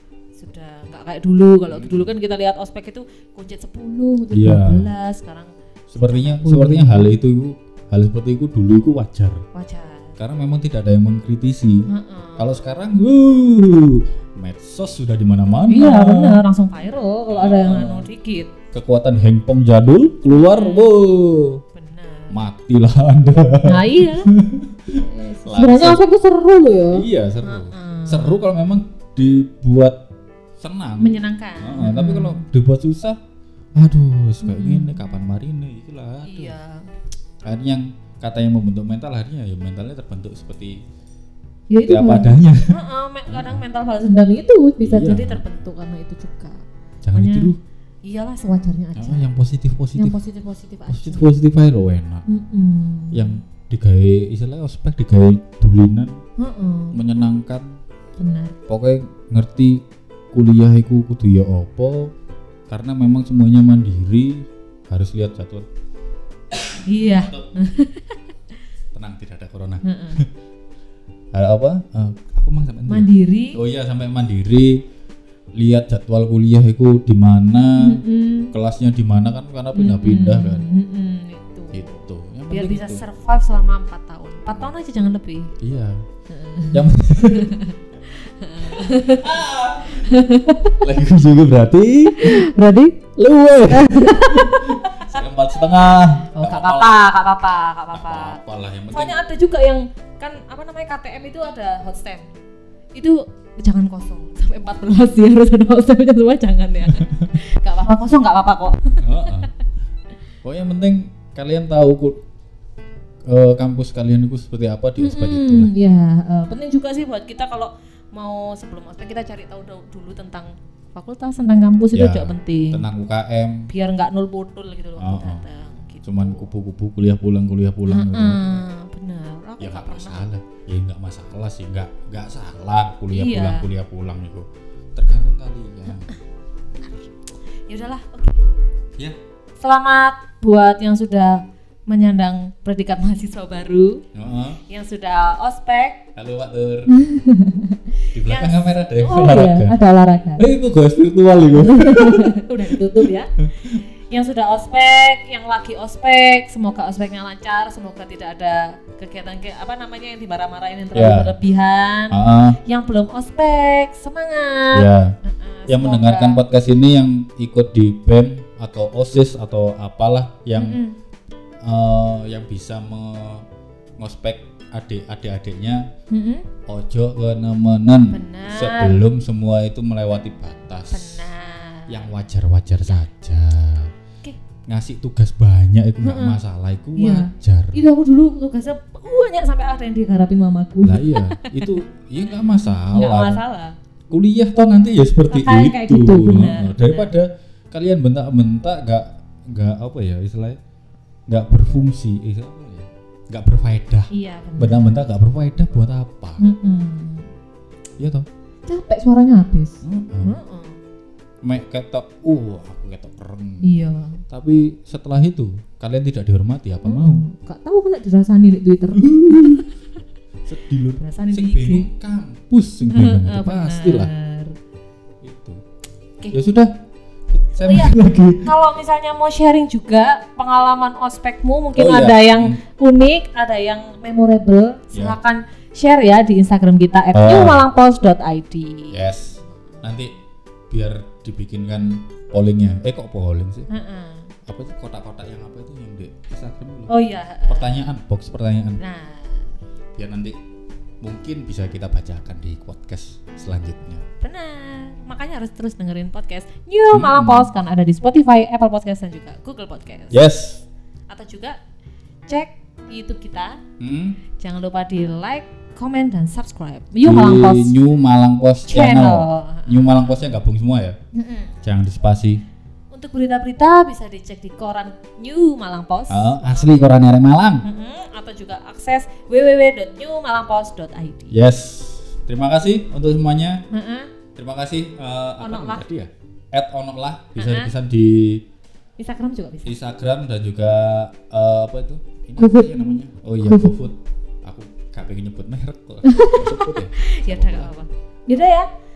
sudah nggak kayak dulu. Kalau dulu kan kita lihat ospek itu kuncit 10, kuncit Hmm. Iya. 12, sekarang Sepertinya sepertinya hal itu hal seperti itu dulu itu wajar wajar. karena memang tidak ada yang mengkritisi. Heeh. Kalau sekarang wuh, medsos sudah di mana-mana. Iya benar, langsung viral kalau ada yang anu dikit. Kekuatan hengpong jadul keluar wuh, Benar. matilah Anda. Nah iya. Sebenarnya Hmm. ospek itu seru loh ya. Iya, seru. Seru kalau memang dibuat senang. Menyenangkan. Heeh, tapi kalau Hmm. dibuat susah, aduh, wis kayak gini kapan marine ikilah. aduh. Iya. Akhirnya yang katanya membentuk mental akhirnya ya mentalnya terbentuk seperti Ya itu apa Bang. adanya. Heeh, me- kadang mental balas dendam itu bisa Iya. jadi terbentuk karena itu juga. Jangan Makanya ditiru. Iyalah sewajarnya aja. Ah, yang positif yang Hmm. positif. positif positif aja. Positif positif aja loh enak. Mm-mm. Yang digawe istilahnya ospek digawe dulinan Mm-mm, menyenangkan benar pokoknya ngerti kuliah iku kudu ya apa karena memang semuanya mandiri harus lihat jadwal iya tenang tidak ada corona Mm-mm. ada apa Eh, aku mang sampai mandiri mandiri oh iya sampai mandiri lihat jadwal kuliah itu di mana Mm-mm. kelasnya di mana kan karena pindah-pindah kan Mm-mm, itu. gitu Yang biar penting bisa itu. survive selama 4 tahun 4 tahun aja jangan lebih iya yang lagi juga berarti berarti luwe Saya empat setengah oh gak apa-apa gak apa-apa gak apa-apa apa lah yang penting soalnya ada juga yang kan apa namanya KTM itu ada hot stand itu jangan kosong sampai 14 ya harus ada hot stand semua jangan ya gak apa-apa kosong gak apa-apa kok Heeh. pokoknya yang penting kalian tahu ku, eh, kampus kalian itu seperti apa di ospek itu lah Hmm, ya eh, penting juga sih buat kita kalau mau sebelum ospek kita cari tahu dau- dulu tentang fakultas tentang kampus itu Ya, juga penting tentang UKM biar nggak nol botol gitu loh waktu Oh, oh. datang gitu. cuman kupu-kupu kuliah pulang kuliah pulang gitu. Heeh, benar aku ya nggak nggak pernah masalah ya nggak masalah sih nggak nggak salah kuliah Iya. pulang kuliah pulang itu tergantung kalian ya udahlah oke ya selamat buat yang sudah menyandang predikat mahasiswa baru Heeh. yang sudah ospek halo Pak Tur di belakang kamera ada yang oh olahraga iya ada olahraga eh itu ghost virtual itu udah ditutup ya yang sudah ospek yang lagi ospek semoga ospeknya lancar semoga tidak ada kegiatan ke apa namanya yang dimarah-marahin yang terlalu Ya. berlebihan Heeh. yang belum ospek semangat ya Heeh, yang semoga- mendengarkan podcast ini yang ikut di BEM atau OSIS atau apalah yang Mm-mm. eh, yang bisa me- ngospek adik-adik-adiknya Mm-mm. ojo kenemenan Benar. sebelum semua itu melewati batas benar yang wajar-wajar saja Oke. ngasih tugas banyak itu nggak Mm-mm. masalah itu Iya. wajar itu aku dulu tugasnya banyak sampai ada yang diharapin mamaku lah iya itu ya nggak masalah. nggak masalah kuliah toh nanti ya seperti Makanya kayak itu gitu, benar, Heeh, daripada kalian bentak-bentak nggak nggak apa ya istilahnya nggak berfungsi eh, apa ya? nggak berfaedah iya benar bentak-bentak nggak berfaedah buat apa Mm-mm. Iya toh capek suaranya habis Heeh. Mm-mm. Mek ketok uh aku ketok keren iya tapi setelah itu kalian tidak dihormati apa mau Gak tahu kok dirasani di Twitter sedih lur Rasanya sing di IG. bingung kampus sing bingung itu Heeh, pasti lah benar. itu Oke. ya sudah saya Oh iya. balik lagi Kalau misalnya mau sharing juga pengalaman ospekmu, mungkin Oh iya. ada yang unik, ada yang memorable, Ya. silakan share ya di Instagram kita Oh. @newmalangpost.id. Yes. Nanti biar dibikinkan pollingnya. Eh kok polling sih? Heeh. Apa sih kotak-kotak yang apa itu yang di Instagram dulu? Oh iya. heeh. Pertanyaan, box pertanyaan. Nah, Biar nanti mungkin bisa kita bacakan di podcast selanjutnya. benar. Makanya harus terus dengerin podcast New Malang Post kan ada di Spotify, Apple Podcast dan juga Google Ya. Podcast. Yes. Atau juga cek YouTube kita. Hmm. Jangan lupa di like, comment dan subscribe. Di New Malang Post. New Malang Post channel. Channel. New Malang Postnya gabung semua ya. Mm-mm. Jangan dispasi. Untuk berita-berita bisa dicek di koran New Malang Post Ah. asli koran Arek Malang. Mhm, atau juga akses www.newmalangpost.id. Yes. Terima kasih untuk semuanya. Mhm. Terima kasih eh, apa Ono namanya lah. tadi ya? At ono lah bisa Uh-uh. bisa di Instagram juga bisa. Instagram dan juga eh, apa itu? Ini apa GoFood. sih yang namanya? Oh iya, GoFood. Aku gak pengen nyebut merek kok. GoFood ya. Ya udah nggak apa-apa. Yaudah ya.